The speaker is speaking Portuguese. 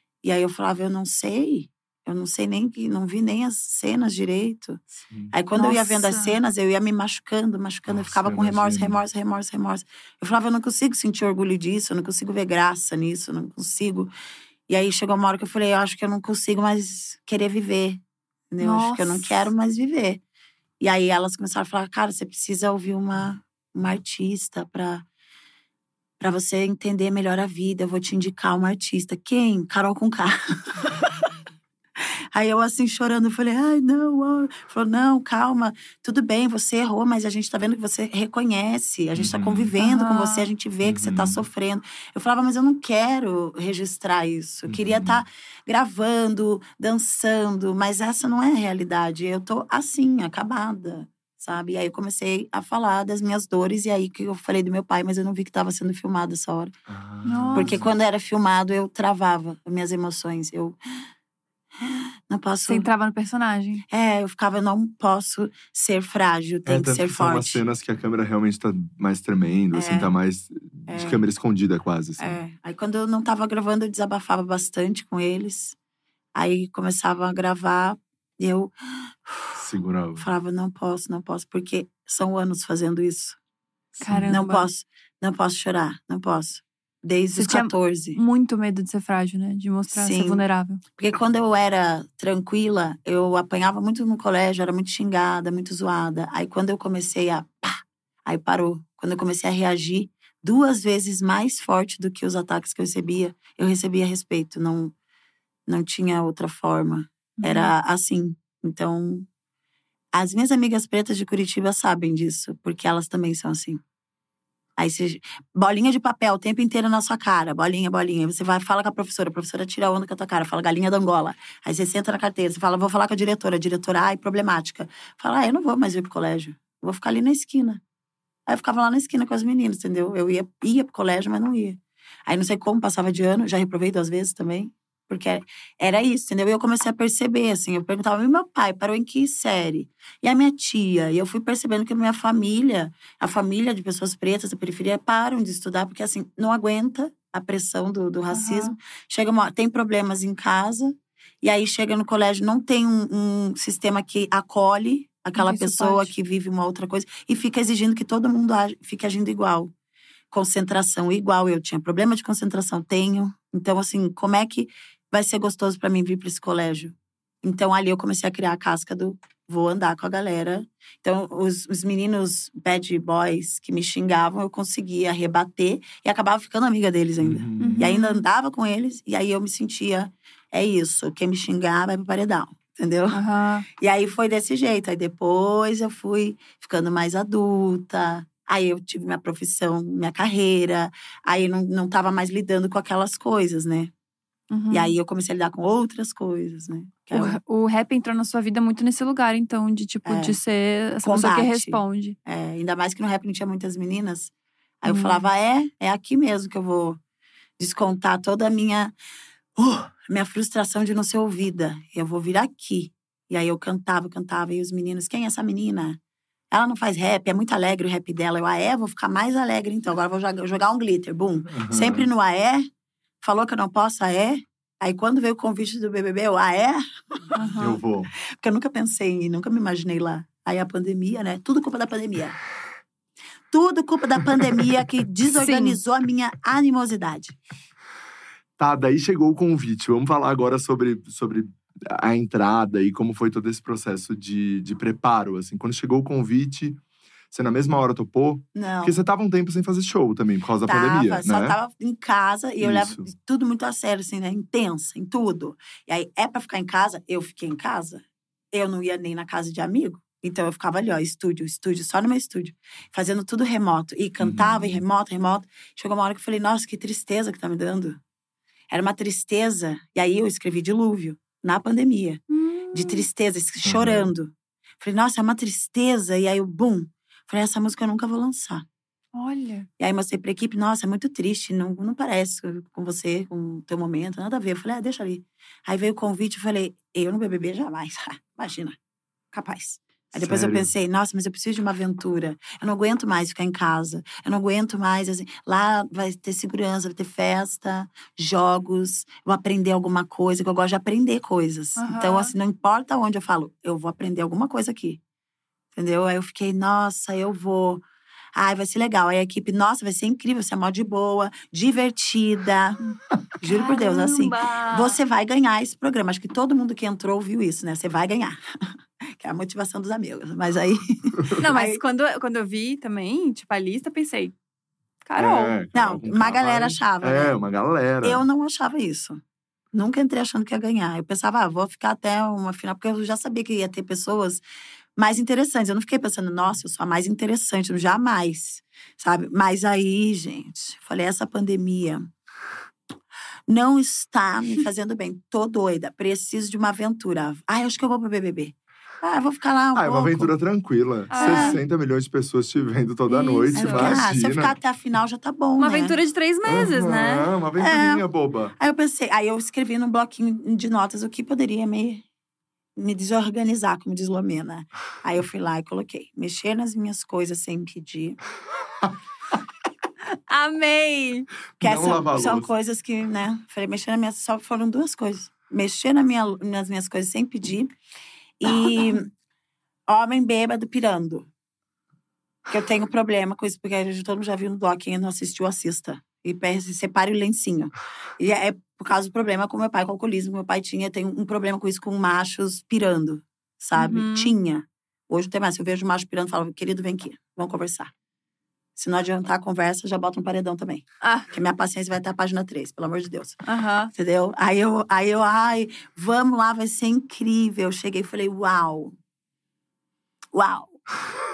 E aí eu falava, eu não sei. Eu não sei nem que não vi nem as cenas direito. Sim. Aí quando Nossa. eu ia vendo as cenas, eu ia me machucando, machucando, Nossa, eu ficava com remorso, remorso, remorso, remorso. Eu falava, eu não consigo sentir orgulho disso, eu não consigo ver graça nisso, eu não consigo. E aí chegou uma hora que eu falei, eu acho que eu não consigo mais querer viver. Eu acho que eu não quero mais viver. E aí elas começaram a falar, cara, você precisa ouvir uma, uma artista para para você entender melhor a vida. Eu vou te indicar uma artista. Quem? Carol com K. Aí eu assim chorando, falei, ai, não, falou, não, calma, tudo bem, você errou, mas a gente tá vendo que você reconhece, a gente tá uhum. tá convivendo uhum. com você, a gente vê que você tá uhum. sofrendo. Eu falava, mas eu não quero registrar isso. Eu queria estar uhum. tá gravando, dançando, mas essa não é a realidade. Eu tô assim, acabada sabe? E aí eu comecei a falar das minhas dores, e aí que eu falei do meu pai, mas eu não vi que estava sendo filmado essa hora. Ah. Porque quando era filmado, eu travava minhas emoções. Eu não posso. Você entrava no personagem. É, eu ficava, não posso ser frágil, tem é, que ser que forte. São umas cenas que a câmera realmente tá mais tremendo, assim, é. assim, tá mais é. de câmera escondida quase. Assim. É. Aí quando eu não tava gravando, eu desabafava bastante com eles. Aí começava a gravar e eu. Segurava. Falava, não posso, não posso, porque são anos fazendo isso. Caramba. Não posso, não posso chorar, não posso. Desde Você os 14. muito medo de ser frágil, né? De mostrar Sim. ser vulnerável. Porque quando eu era tranquila, eu apanhava muito no colégio, era muito xingada, muito zoada. Aí quando eu comecei a. Pá, aí parou. Quando eu comecei a reagir duas vezes mais forte do que os ataques que eu recebia, eu recebia respeito. Não, não tinha outra forma. Uhum. Era assim. Então, as minhas amigas pretas de Curitiba sabem disso, porque elas também são assim. Aí você. Bolinha de papel o tempo inteiro na sua cara. Bolinha, bolinha. Você vai, fala com a professora, a professora tira onda com a tua cara, fala galinha da Angola. Aí você senta na carteira, você fala, vou falar com a diretora. A diretora, ai, problemática. Fala, ah, eu não vou mais ir pro colégio. vou ficar ali na esquina. Aí eu ficava lá na esquina com as meninas, entendeu? Eu ia, ia pro colégio, mas não ia. Aí não sei como, passava de ano, já reprovei duas vezes também. Porque era isso, entendeu? E eu comecei a perceber, assim, eu perguntava, e meu pai parou em que série? E a minha tia? E eu fui percebendo que a minha família, a família de pessoas pretas da periferia, param de estudar, porque, assim, não aguenta a pressão do, do racismo. Uhum. Chega uma, tem problemas em casa, e aí chega no colégio, não tem um, um sistema que acolhe aquela pessoa que vive uma outra coisa, e fica exigindo que todo mundo age, fique agindo igual. Concentração igual. Eu tinha problema de concentração, tenho. Então, assim, como é que vai ser gostoso para mim vir para esse colégio. Então ali eu comecei a criar a casca do vou andar com a galera. Então os, os meninos bad boys que me xingavam, eu conseguia rebater e acabava ficando amiga deles ainda. Uhum. E ainda andava com eles e aí eu me sentia é isso, quem me xingar vai pro paredão. Entendeu? Uhum. E aí foi desse jeito. Aí depois eu fui ficando mais adulta, Aí eu tive minha profissão, minha carreira. Aí não, não tava mais lidando com aquelas coisas, né? Uhum. E aí eu comecei a lidar com outras coisas, né? O- O, o rap entrou na sua vida muito nesse lugar, então, de tipo, É. de ser essa pessoa que Combate. responde. é, ainda mais que no rap não tinha muitas meninas. Aí eu Hum. falava, é, é aqui mesmo que eu vou descontar toda a minha, uh, minha frustração de não ser ouvida. Eu vou vir aqui. E aí eu cantava, cantava, e os meninos, quem é essa menina? Ela não faz rap, é muito alegre o rap dela. Eu, ah, é? Vou ficar mais alegre então. Agora vou jogar, um glitter, boom. Aham. Sempre no AE, falou que eu não posso, AE. Aí quando veio o convite do BBB, eu, ah, é? Aham. Eu vou. Porque eu nunca pensei nunca me imaginei lá. Aí a pandemia, né? Tudo culpa da pandemia. Tudo culpa da pandemia que desorganizou a minha animosidade. Tá, daí chegou o convite. Vamos falar agora sobre, sobre a entrada e como foi todo esse processo de, de preparo. Assim, quando chegou o convite, você na mesma hora topou? Não. Porque você tava um tempo sem fazer show também, por causa da Tava, pandemia, só né? tava em casa e eu levo Isso. tudo muito a sério, assim, né? Intensa, em tudo. E aí, é pra ficar em casa? Eu fiquei em casa. Eu não ia nem na casa de amigo. Então eu ficava ali, ó, estúdio, estúdio, só no meu estúdio, fazendo tudo remoto. E cantava, e Uhum. remoto, remoto. Chegou uma hora que eu falei, nossa, que tristeza que tá me dando. Era uma tristeza. E aí eu escrevi Dilúvio, na pandemia. Hum. De tristeza, es- chorando. Falei, nossa, é uma tristeza. E aí eu, bum. Falei, essa música eu nunca vou lançar. Olha. E aí mostrei pra equipe, nossa, é muito triste, não, não parece com você, com o teu momento, nada a ver. Eu falei, ah, deixa ali. Aí veio o convite, eu falei, eu no BBB jamais. Imagina, capaz. Aí depois Sério? eu pensei, nossa, mas eu preciso de uma aventura. Eu não aguento mais ficar em casa. Eu não aguento mais, assim, lá vai ter segurança, vai ter festa, jogos, vou aprender alguma coisa, que eu gosto de aprender coisas. Aham. Então, assim, não importa onde eu falo, eu vou aprender alguma coisa aqui. Entendeu? Aí eu fiquei, nossa, eu vou. Ai, vai ser legal. Aí a equipe, nossa, vai ser incrível, você é mó de boa, divertida. Juro por Deus, assim. Você vai ganhar esse programa. Acho que todo mundo que entrou viu isso, né? Você vai ganhar. que é a motivação dos amigos. Mas aí. Não, mas Aí- quando, quando eu vi também, tipo, a lista, pensei, Carol. É, Não, Carol uma galera achava, É, né? uma galera. Eu não achava isso. Nunca entrei achando que ia ganhar. Eu pensava, ah, vou ficar até uma final, porque eu já sabia que ia ter pessoas mais interessantes. Eu não fiquei pensando, nossa, eu sou a mais interessante, jamais, sabe? Mas aí, gente, falei, essa pandemia não está me fazendo bem. Tô doida, preciso de uma aventura. Ah, acho que eu vou pro BBB. Ah, eu vou ficar lá um Ah, é uma aventura tranquila. Ah. 60 milhões de pessoas te vendo toda Isso. noite, fiquei, imagina. ah, se eu ficar até a final já tá bom, Uma né? aventura de três meses, né? Aham, Uma aventurinha boba. Aí eu pensei, aí eu escrevi num bloquinho de notas o que poderia me, me desorganizar, como diz Lomena. Aí eu fui lá e coloquei, mexer nas minhas coisas sem pedir. Amei! Que Não a essa, são louça. coisas que, né? Falei, mexer nas minhas. Só foram duas coisas. Mexer na minha, nas minhas coisas sem pedir. E homem bêbado pirando. Que eu tenho problema com isso, porque todo mundo já viu no doc, quem não assistiu, assista. E separe o lencinho. E é por causa do problema com meu pai, com o alcoolismo. Meu pai tinha, tem um problema com isso, com machos pirando, sabe? Uhum. Tinha. Hoje não tem mais. Se eu vejo um macho pirando, eu falo, querido, vem aqui, vamos conversar. Se não adiantar a conversa, já bota um paredão também. Ah, Porque minha paciência vai até a página 3, pelo amor de Deus. aham. Entendeu? Aí eu, aí eu, ai, vamos lá, vai ser incrível. Cheguei e falei, uau. Uau.